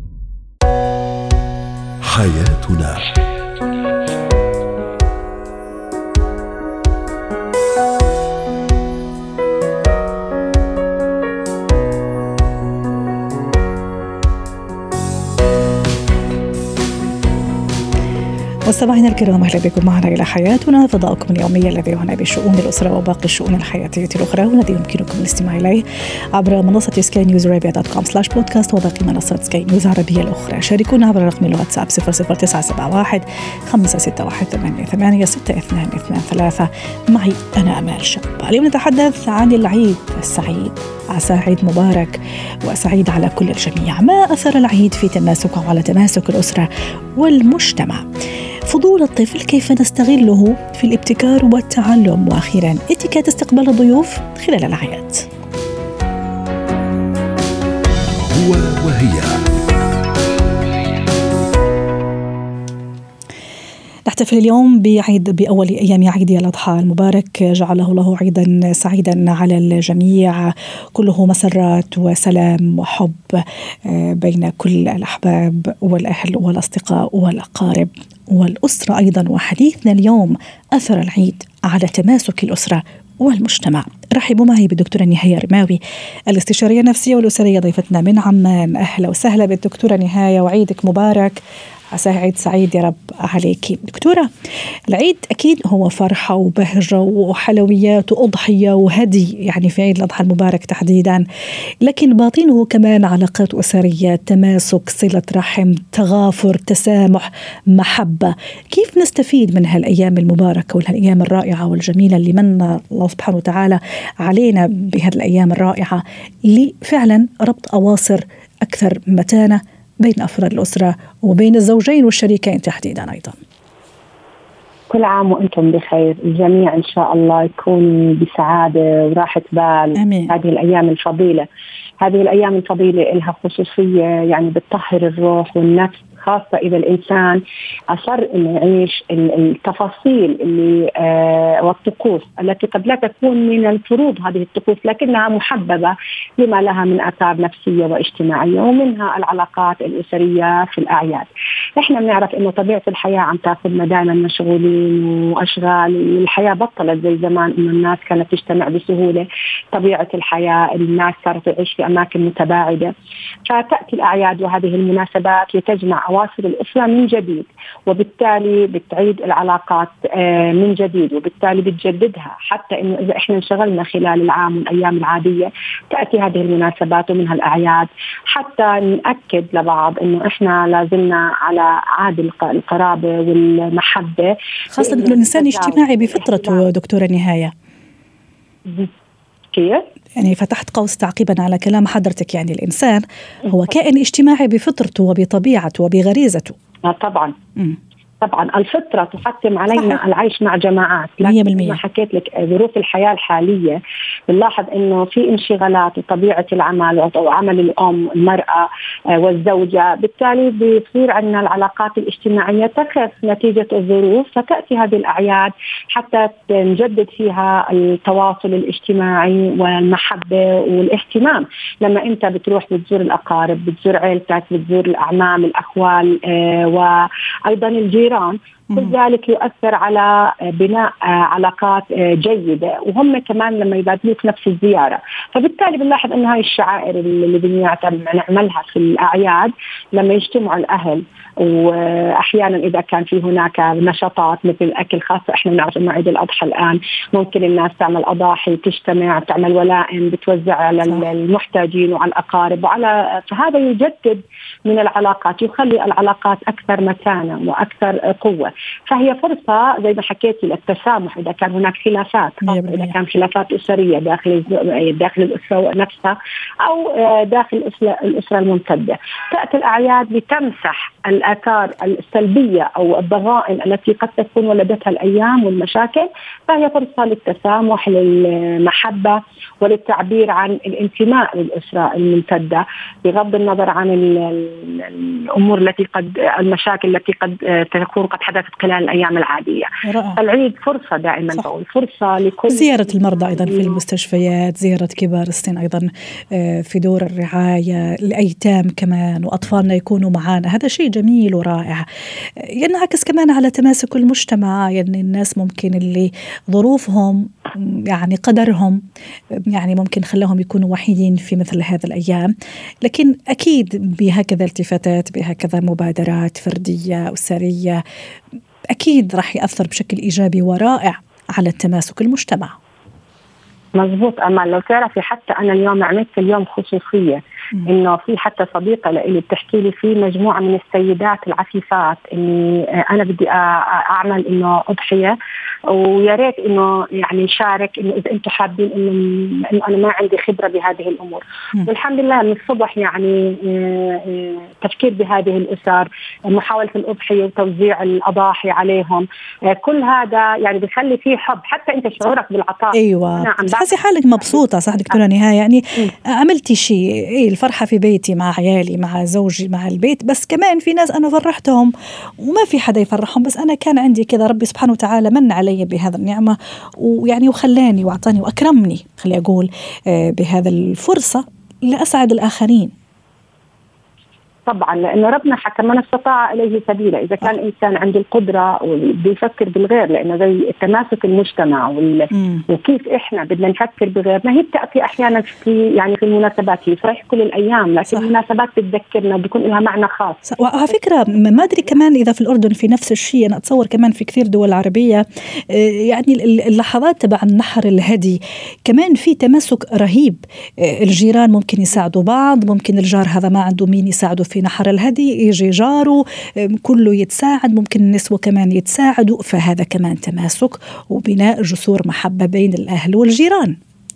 حياتنا. مستمعينا الكرام أهلا بكم معنا إلى حياتنا. فضاؤكم اليومي الذي يعنى بشؤون الأسرة وباقي الشؤون الحياتية الأخرى والذي يمكنكم الاستماع إليه عبر منصة سكاي نيوز دوت كوم سلاش بودكاست وباقي منصات سكاي نيوز العربية الأخرى. شاركونا عبر رقم الواتساب 00971 561 88 6223 معي أنا آمال شاب اليوم نتحدث عن العيد السعيد. عسى عيد مبارك وسعيد على كل الجميع. ما أثر العيد في تماسك وعلى تماسك الأسرة والمجتمع؟ فضول الطفل كيف نستغله في الابتكار والتعلم. وأخيرا اتيكيت استقبال الضيوف خلال الاعياد هو وهي. نحتفل اليوم بعيد بأول أيام عيد الأضحى المبارك. جعله الله عيدا سعيدا على الجميع. كله مسرات وسلام وحب آه، بين كل الأحباب والأهل والأصدقاء والأقارب. والأسرة أيضا وحديثنا اليوم أثر العيد على تماسك الأسرة والمجتمع. رحبوا معي بالدكتورة نهاية رماوي الاستشارية النفسية والأسرية ضيفتنا من عمان. أهلا وسهلا بالدكتورة نهاية وعيدك مبارك. عساه عيد سعيد يا رب عليك. دكتورة العيد أكيد هو فرحة وبهجة وحلويات وأضحية وهدي يعني في عيد الأضحى المبارك تحديدا. لكن باطنه كمان علاقات أسرية تماسك صلة رحم تغافر تسامح محبة. كيف نستفيد من هالأيام المباركة والأيام الرائعة والجميلة اللي من الله سبحانه وتعالى علينا بهذه الأيام الرائعة لفعلا ربط أواصر أكثر متانة بين أفراد الأسرة وبين الزوجين والشريكين تحديدا أيضا. كل عام وأنتم بخير. الجميع إن شاء الله يكون بسعادة وراحة بال. آمين. هذه الأيام الفضيلة. هذه الأيام الفضيلة لها خصوصية يعني بتطهر الروح والنفس. خاصة إذا الإنسان أصر أنه يعيش التفاصيل اللي آه والطقوس التي قد لا تكون من الفروض هذه الطقوس لكنها محببة لما لها من آثار نفسية واجتماعية ومنها العلاقات الأسرية في الأعياد. إحنا بنعرف إنه طبيعة الحياة عم تأخذنا دائما مشغولين وأشغال الحياة بطلت زي زمان إنه الناس كانت تجتمع بسهولة. طبيعة الحياة الناس صارت تعيش في أماكن متباعدة. فتأتي الأعياد وهذه المناسبات لتجمع اواصر الاسره من جديد وبالتالي بتعيد العلاقات آه، من جديد وبالتالي بتجددها. حتى إنه إذا إحنا انشغلنا خلال العام والأيام العادية تأتي هذه المناسبات ومنها الأعياد. حتى نأكد لبعض إنه إحنا لازلنا على عاد القرابة والمحبة. خاصة أنه الإنسان اجتماعي بفطرته دكتورة نهاية. كيف؟ يعني فتحت قوس تعقيبا على كلام حضرتك يعني الإنسان هو كائن اجتماعي بفطرته وبطبيعته وبغريزته آه طبعا مم. طبعا الفطرة تحتم علينا صحيح. العيش مع جماعات مية لكن بالمية. ما حكيت لك ظروف الحياة الحالية بنلاحظ إنه في انشغالات وطبيعه العمل وعمل الأم المرأة آه، والزوجة بالتالي بتصير عندنا العلاقات الاجتماعية تخف نتيجة الظروف فتأتي هذه الأعياد حتى نجدد فيها التواصل الاجتماعي والمحبة والاهتمام لما أنت بتروح بتزور الأقارب بتزور عيلتك بتزور الأعمام الأخوال آه، وأيضا الجيران كل ذلك يؤثر على بناء علاقات جيدة. وهم كمان لما يبادلوك نفس الزيارة. فبالتالي بنلاحظ إنه هاي الشعائر اللي بنعتم- نعملها في الأعياد لما يجتمعوا الأهل. وأحيانا إذا كان في هناك نشاطات مثل الاكل خاصة إحنا بنعرف إنه عيد الأضحى الآن ممكن الناس تعمل أضاحي تجتمع تعمل ولائم بتوزع على. المحتاجين وعلى الأقارب. وعلى فهذا يجدد من العلاقات يخلي العلاقات أكثر متانه وأكثر قوة. فهي فرصة زي ما حكيتي للتسامح إذا كان هناك خلافات. إذا كان خلافات أسرية داخل الز- داخل الأسرة نفسها أو آه، داخل الأسرة الممتدة تأتي الأعياد لتمسح الآثار السلبية أو الضغائن التي قد تكون ولدتها الأيام والمشاكل فهي فرصة للتسامح للمحبة وللتعبير عن الانتماء للأسرة الممتدة بغض النظر عن ال- ال- الأمور التي قد المشاكل التي قد آه، تكون قد حدثت خلال الأيام العادية رائع. العيد فرصة دائما صح. بقول فرصة لكل زيارة المرضى أيضا في المستشفيات زيارة كبار السن أيضا آه، في دور الرعاية الايتام كمان وأطفالنا يكونوا معنا هذا شيء جميل ورائع ينعكس كمان على تماسك المجتمع يعني الناس ممكن اللي ظروفهم يعني قدرهم يعني ممكن خلاهم يكونوا وحيدين في مثل هذه الأيام. لكن أكيد بهكذا التفاتات بهكذا مبادرات فردية أسرية أكيد راح يأثر بشكل إيجابي ورائع على التماسك المجتمع. مزبوط امال لو تعرفي حتى أنا اليوم عملت اليوم خصوصية. إنه في حتى صديقة لي بتحكي لي في مجموعة من السيدات العفيفات إني أنا بدي أعمل إنه أضحية. ويا ريت إنه يعني نشارك إنه إذا أنتم حابين إنه أنا ما عندي خبرة بهذه الأمور. والحمد لله من الصبح يعني آه، آه، تفكير بهذه الأسر محاولة الأضحية وتوزيع الأضاحي عليهم. آه، كل هذا يعني بخلي فيه حب. حتى أنت شعورك بالعطاء. أيوه. نعم تحسي حالك مبسوطة صح دكتورة نهاية؟ يعني عملتي شيء؟ إيه الفرحه في بيتي مع عيالي مع زوجي مع البيت. بس كمان في ناس أنا فرحتهم وما في حدا يفرحهم. بس أنا كان عندي كذا ربي سبحانه وتعالى من علي علي بهذا النعمة ويعني وخلاني وأعطاني وأكرمني خلي أقول آه، بهذا الفرصة لأسعد الآخرين. طبعا لأنه ربنا حكى من استطاع إليه سبيلا، إذا كان الانسان عنده القدرة وبيفكر بالغير لأنه زي تماسك المجتمع وال... وكيف إحنا بدنا نفكر بغيرنا هي بتأتي أحيانا في يعني في المناسبات هي صحيح كل الأيام لكن صح. المناسبات بتذكرنا بيكون لها معنى خاص. وعلى فكرة ما أدري كمان إذا في الأردن في نفس الشيء أنا أتصور كمان في كثير دول عربية آه، يعني اللحظات تبع النحر الهدي كمان في تماسك رهيب آه، الجيران ممكن يساعدوا بعض ممكن الجار هذا ما عنده مين يساعده في نحر الهدي يجي جاره كله يتساعد ممكن النسوة كمان يتساعدوا فهذا كمان تماسك وبناء جسور محبة بين الأهل والجيران.